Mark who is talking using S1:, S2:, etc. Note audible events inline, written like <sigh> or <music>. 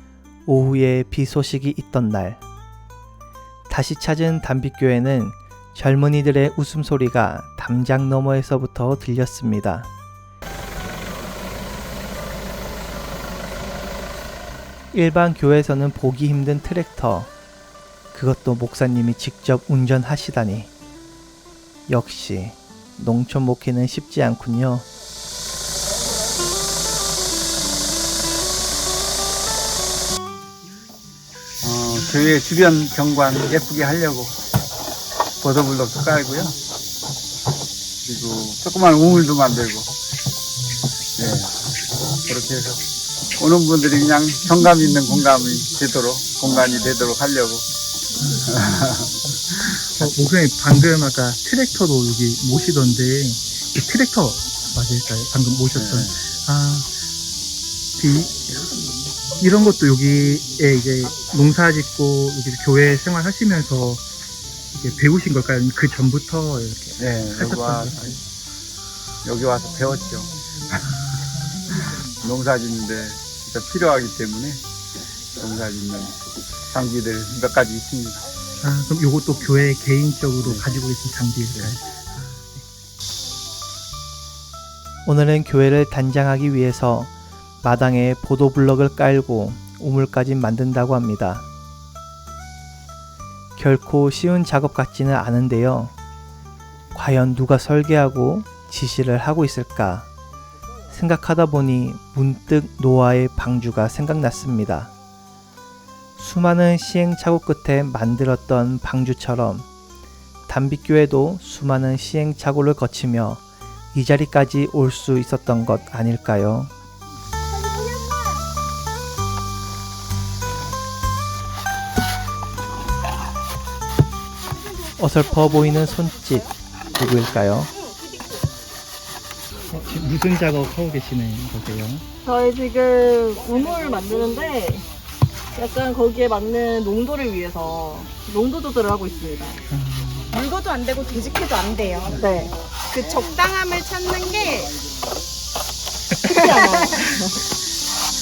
S1: 오후에 비 소식이 있던 날 다시 찾은 담빛교회는 젊은이들의 웃음소리가 담장 너머에서부터 들렸습니다. 일반 교회에서는 보기 힘든 트랙터 그것도 목사님이 직접 운전하시다니 역시 농촌 목회는 쉽지 않군요.
S2: 교회 주변 경관 예쁘게 하려고 보도블록도 깔고요. 그리고 조그만 우물도 만들고, 네. 그렇게 해서 오는 분들이 그냥 정감 있는 공감이 되도록, 공간이 되도록 하려고. <laughs>
S3: 어, 목사님 방금 아까 트랙터도 여기 모시던데 이 트랙터 맞을까요? 방금 모셨던
S2: 네.
S3: 아 이, 이런 것도 여기에 이제 농사 짓고 여기 교회 생활 하시면서 이제 배우신 걸까요? 아니면 그 전부터 이렇게
S2: 네, 여기
S3: 하셨던
S2: 와서,
S3: 걸까요?
S2: 여기 와서 배웠죠. 농사 짓는데 진짜 필요하기 때문에 농사 짓는 장비들 몇 가지 있습니다.
S3: 아 그럼 요것도 교회 개인적으로
S2: 네.
S3: 가지고 계신 장비일까요?
S1: 오늘은 교회를 단장하기 위해서 마당에 보도블럭을 깔고 우물까지 만든다고 합니다. 결코 쉬운 작업 같지는 않은데요. 과연 누가 설계하고 지시를 하고 있을까 생각하다 보니 문득 노아의 방주가 생각났습니다. 수많은 시행착오 끝에 만들었던 방주처럼 담빛교회도 수많은 시행착오를 거치며 이 자리까지 올 수 있었던 것 아닐까요? 어설퍼 보이는 손짓 누구일까요?
S3: 어, 지금 무슨 작업하고 계시는 거세요?
S4: 저희 지금 우물 만드는데 약간 거기에 맞는 농도를 위해서 농도 조절을 하고 있습니다.
S5: 물고도 안 되고 되직해도 안 돼요.
S4: 네.
S5: 그 적당함을 찾는 게
S4: 쉽지 <laughs> 않아요.